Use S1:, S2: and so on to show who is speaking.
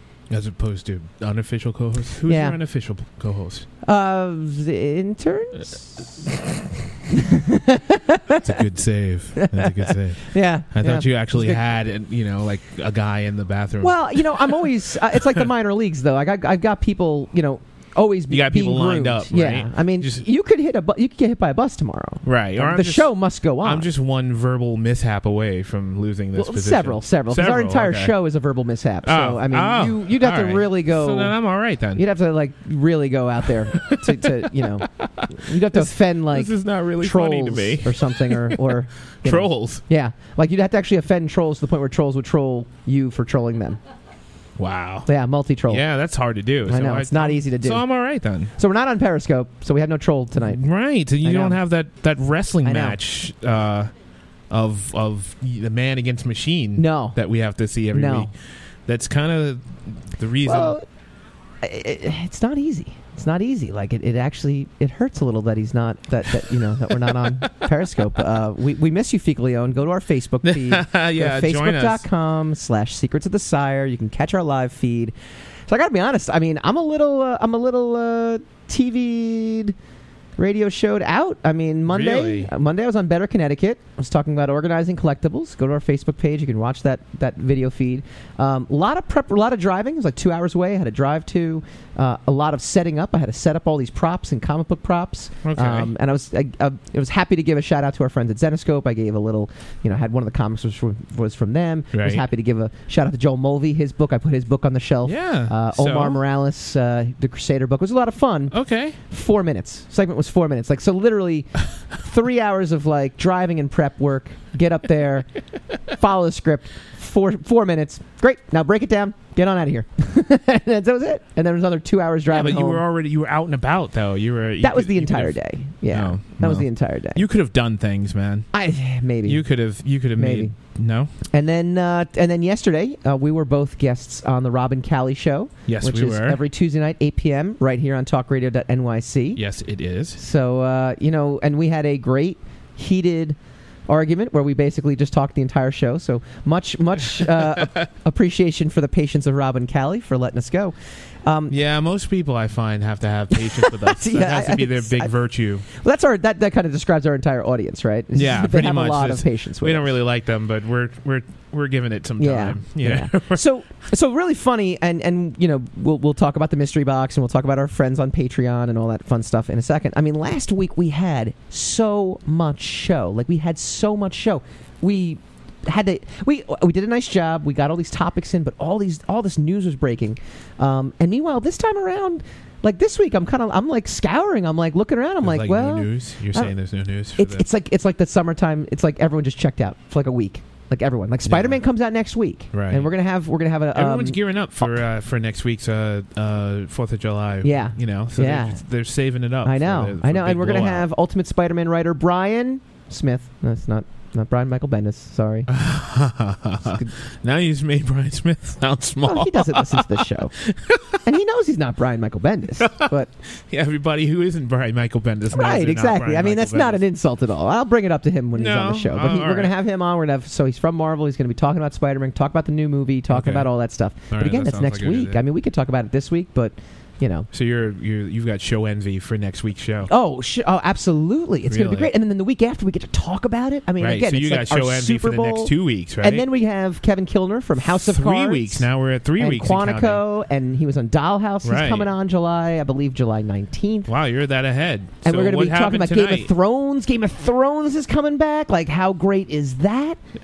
S1: As opposed to unofficial co-host. Who's
S2: Yeah.
S1: your unofficial p- co-host?
S2: Of the interns?
S1: That's a good save. That's a good save.
S2: yeah. yeah.
S1: I thought you actually
S2: It's good.
S1: had, an, you know, like a guy in the bathroom.
S2: Well, you know, I'm always. Uh, it's like the minor leagues, though. I got, I've got people, you know, always. Be,
S1: You got
S2: being
S1: people lined
S2: groomed.
S1: up,
S2: Yeah,
S1: right?
S2: I mean,
S1: Just-
S2: you could hit a, bu- you could get hit by a bus tomorrow.
S1: right. Or I'm
S2: the
S1: just-
S2: show must go on.
S1: I'm just one verbal mishap away from losing this
S2: well,
S1: position.
S2: several, several. 'cause our
S1: Several,
S2: entire
S1: okay.
S2: show is a verbal mishap. so
S1: Oh,
S2: I mean,
S1: oh,
S2: you, you'd have
S1: all
S2: to
S1: right.
S2: really go.
S1: So then I'm all right then.
S2: you'd have to like really go out there to, to you know, you'd have to offend like
S1: this is not really
S2: trolls
S1: funny to me.
S2: or something or or you know.
S1: Trolls.
S2: Yeah, like you'd have to actually offend trolls to the point where trolls would troll you for trolling them.
S1: Wow.
S2: Yeah, multi-troll.
S1: Yeah, that's hard to do.
S2: I
S1: So
S2: know it's not easy to do.
S1: So I'm all right then.
S2: So we're not on Periscope, so we have no troll tonight.
S1: Right, and you
S2: I know.
S1: don't have that that wrestling
S2: I know.
S1: match uh, of of y- the man against machine
S2: No.
S1: that we have to see every
S2: No.
S1: week. That's kind of the reason.
S2: Well, i i- it's not easy. It's not easy. Like it, it actually it hurts a little that he's not that, that you know that we're not on Periscope. Uh, we we miss you, Leone. Go to our Facebook feed.
S1: yeah,
S2: Go to
S1: join us.
S2: Facebook.com slash Secrets of the Sire. You can catch our live feed. So I gotta be honest. I mean, I'm a little uh, I'm a little uh, TV'd. Radio showed out. I mean, Monday.
S1: Really?
S2: uh, Monday, I was on Better Connecticut. I was talking about organizing collectibles. Go to our Facebook page. You can watch that that video feed. A lot of prep, a lot of driving. It was like two hours away. I had to drive to. Uh, a lot of setting up. I had to set up all these props and comic book props.
S1: Okay.
S2: Um, and I was I, I, I was happy to give a shout out to our friends at Zenoscope. I gave a little, you know, I had one of the comics was from, was from them. I was
S1: Right.
S2: happy to give a shout out to Joel Mulvey. His book, I put his book on the shelf.
S1: Yeah.
S2: Uh,
S1: so-
S2: Omar Morales, uh, the Crusader book It was a lot of fun
S1: Okay.
S2: four minutes. Segment was four minutes. Like so, literally, three hours of like driving and prep work. Get up there, follow the script. Four four minutes. Great. Now break it down. Get on out of here. and that was it. And then there was another two hours
S1: Yeah,
S2: driving
S1: but you
S2: home.
S1: were already you were out and about though. You were. you
S2: that was
S1: could-
S2: the
S1: you could
S2: entire
S1: have-
S2: day. Yeah,
S1: No,
S2: that was
S1: no.
S2: the entire day.
S1: You could have done things, man.
S2: I maybe.
S1: You could have. You could have
S2: Maybe.
S1: made. No.
S2: and then uh, and then yesterday uh, we were both guests on the Robin Callie show,
S1: Yes,
S2: which
S1: we
S2: is
S1: were.
S2: every Tuesday night 8 p.m. right here on TalkRadio.nyc.
S1: yes, it is.
S2: So uh, you know, and we had a great heated argument where we basically just talked the entire show. So much, much uh, ap- appreciation for the patience of Robin Callie for letting us go. Um,
S1: Yeah, most people I find have to have patience with us.
S2: Yeah,
S1: that has
S2: I-
S1: to be their
S2: I-
S1: big
S2: I-
S1: virtue.
S2: well, that's our that, that kind of describes our entire audience, right? It's
S1: Yeah,
S2: they
S1: pretty
S2: have
S1: much.
S2: a lot of
S1: It's-
S2: patience.
S1: We
S2: with
S1: don't
S2: us.
S1: really like them, but we're we're we're giving it some
S2: Yeah,
S1: time. Yeah.
S2: so so really funny and and you know we'll we'll talk about the mystery box and we'll talk about our friends on Patreon and all that fun stuff in a second. I mean, last week we had so much show. Like we had so much show. We had to we we did a nice job. We got all these topics in, but all these all this news was breaking. Um, and meanwhile, this time around, like this week, I'm kind of I'm like scouring. I'm like looking around. I'm
S1: There's,
S2: like, well,
S1: no news. You're
S2: I
S1: saying there's no news. For
S2: it's
S1: the-
S2: it's like it's like the summertime. It's like everyone just checked out for like a week. Like everyone, like Spider Man comes out next week,
S1: Right.
S2: And we're gonna have we're gonna have a um,
S1: everyone's gearing up for uh, for next week's uh, uh, Fourth of July.
S2: Yeah.
S1: you know, so
S2: Yeah.
S1: they're, just- they're saving it up.
S2: I
S1: for
S2: know,
S1: the- for
S2: I know,
S1: the
S2: and
S1: big
S2: we're gonna
S1: blowout.
S2: have Ultimate Spider-Man writer Brian Smith. No, it's not not Brian Michael Bendis. Sorry,
S1: now you just made Brian Smith sound small.
S2: well, he doesn't listen to this show, and he knows he's not Brian Michael Bendis. But
S1: Yeah, everybody who isn't Brian Michael Bendis, knows they're
S2: right,
S1: not
S2: exactly.
S1: Brian
S2: I mean,
S1: Michael
S2: that's not
S1: Bendis.
S2: an insult at all. I'll bring it up to him when he's on the
S1: No,
S2: show. But
S1: uh,
S2: he,
S1: all
S2: we're gonna
S1: right.
S2: have him on. We're gonna have so he's from Marvel. He's gonna be talking about Spider-Man, talking about the new movie, talking
S1: Okay.
S2: about all that stuff.
S1: All
S2: but
S1: right,
S2: again,
S1: that
S2: that's
S1: sounds
S2: next
S1: like a good
S2: week.
S1: idea.
S2: I mean, we could talk about it this week, but you know.
S1: So you're you're you've got show envy for next week's show.
S2: Oh, sh- oh, absolutely! It's going to be
S1: Really?
S2: great, and then the week after we get to talk about it. I mean,
S1: right.
S2: again,
S1: so you
S2: it's
S1: got
S2: like
S1: show
S2: our
S1: envy
S2: Super
S1: for the
S2: Bowl,
S1: next two weeks, right?
S2: And then we have Kevin Kilner from House of
S1: three
S2: Cards.
S1: weeks. Now we're at three
S2: and
S1: weeks. and counting.
S2: Quantico, and he was on Dollhouse. He's
S1: Right.
S2: coming on July, I believe, July nineteenth.
S1: Wow, you're that ahead.
S2: And
S1: so
S2: we're going to
S1: what
S2: be talking
S1: happened
S2: about
S1: tonight?
S2: Game of Thrones. Game of Thrones is coming back. Like, how great is that?